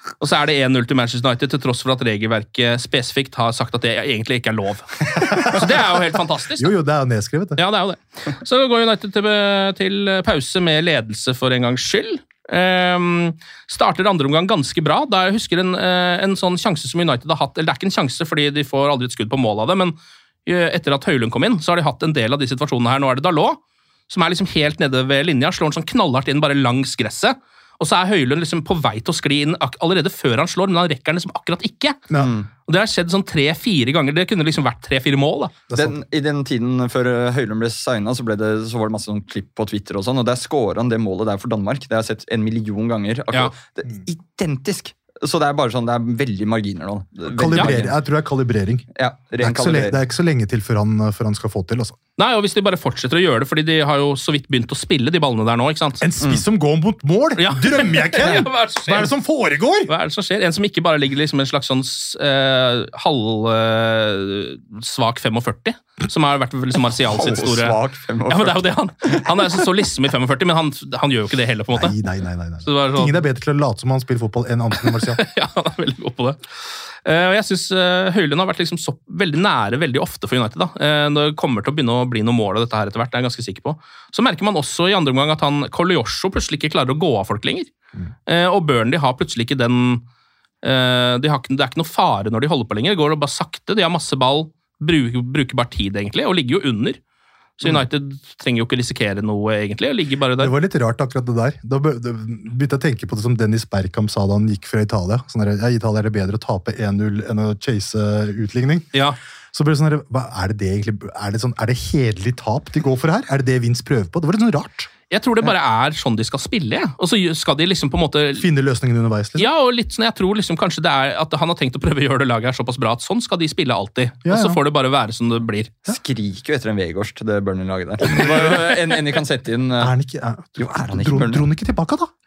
Og så er det 1-0 til Manchester United, til tross for at regelverket spesifikt har sagt at det egentlig ikke er lov. Så det er jo helt fantastisk. Jo, jo, det er jo nedskrevet, det. Ja, det er jo det. Så går United til, til pause med ledelse for en gangs skyld. Ehm, starter andre omgang ganske bra. Da jeg husker en, eh, en sånn sjanse som United har hatt Eller det er ikke en sjanse, fordi de får aldri et skudd på mål av det, men eh, etter at Høylund kom inn, så har de hatt en del av de situasjonene her. Nå er det Dalot, som er liksom helt nede ved linja, slår den sånn knallhardt inn bare langs gresset. Og så er Høylund liksom på vei til å skli inn ak allerede før han slår, men han rekker den liksom akkurat ikke. Ja. Og Det har skjedd sånn tre-fire ganger. Det kunne liksom vært tre-fire mål. da. Den, I den tiden før Høylund ble signa, så, så var det masse sånn klipp på Twitter. og sånn, og Der scora han det målet der for Danmark. Det har jeg sett en million ganger. Ja. Det er identisk! Så det er bare sånn, det er veldig marginer nå. Er veldig Kalibrering. Jeg tror det er kalibrering. Ja, Det er, kalibrering. ikke så lenge, det er ikke så lenge til før han, før han skal få til. Også. Nei, og Hvis de bare fortsetter å gjøre det, fordi de har jo så vidt begynt å spille de ballene der nå. ikke sant? En spiss som går mot mål! Ja. Drømmer jeg ikke! Ja, hva er det som? Hva er det som foregår?! Hva er det som skjer? En som ikke bare ligger liksom en slags sånn uh, halvsvak 45, som har vært liksom Martial sitt store Halvsvak 45. Ja, men det er jo det Han Han er så, så liksom i 45, men han, han gjør jo ikke det heller, på en måte. Nei, nei, nei. nei. Så det var sånn- Ingen er bedre til å late som han spiller fotball enn Anthony Martial. Ja, han er veldig god på det. Eh, og jeg synes uh, Høylund har vært liksom så veldig nære veldig ofte for United. da. Når det kommer til å begynne å bli noe mål av dette her etter hvert. det er jeg ganske sikker på. Så merker man også i andre omgang at han Kolyosho plutselig ikke klarer å gå av folk lenger. Mm. og Burnley har plutselig ikke den eh, de har Det er ikke noe fare når de holder på lenger. Det går bare sakte. De har masse ball, bruker, brukbar tid, egentlig, og ligger jo under. Så United trenger jo ikke risikere noe, egentlig. og ligger bare der. Det var litt rart, akkurat det der. Da begynte jeg å tenke på det som Dennis Bergkamp sa da han gikk fra Italia. Sånn der, ja, Italia er det bedre å tape 1-0 enn å chase utligning. Ja, Så ble det sånn her, hva er det det egentlig Er det, sånn, er det hederlig tap de går for her? Er det det Vince prøver på? Det var litt sånn rart. Jeg tror det bare er sånn de skal spille. Og så skal de liksom på en måte Finne løsningen underveis. Liksom. Ja, og litt sånn, jeg tror liksom kanskje det er at han har tenkt å prøve å gjøre det laget her såpass bra at sånn skal de spille alltid. Ja, Og så får det bare være som det blir. Skriker jo etter en Vegårst, det Burnley-laget der. Det var jo en, en de kan sette inn. Er eh, han ikke, er, Jo, er han ikke dro, dro han ikke tilbake, da?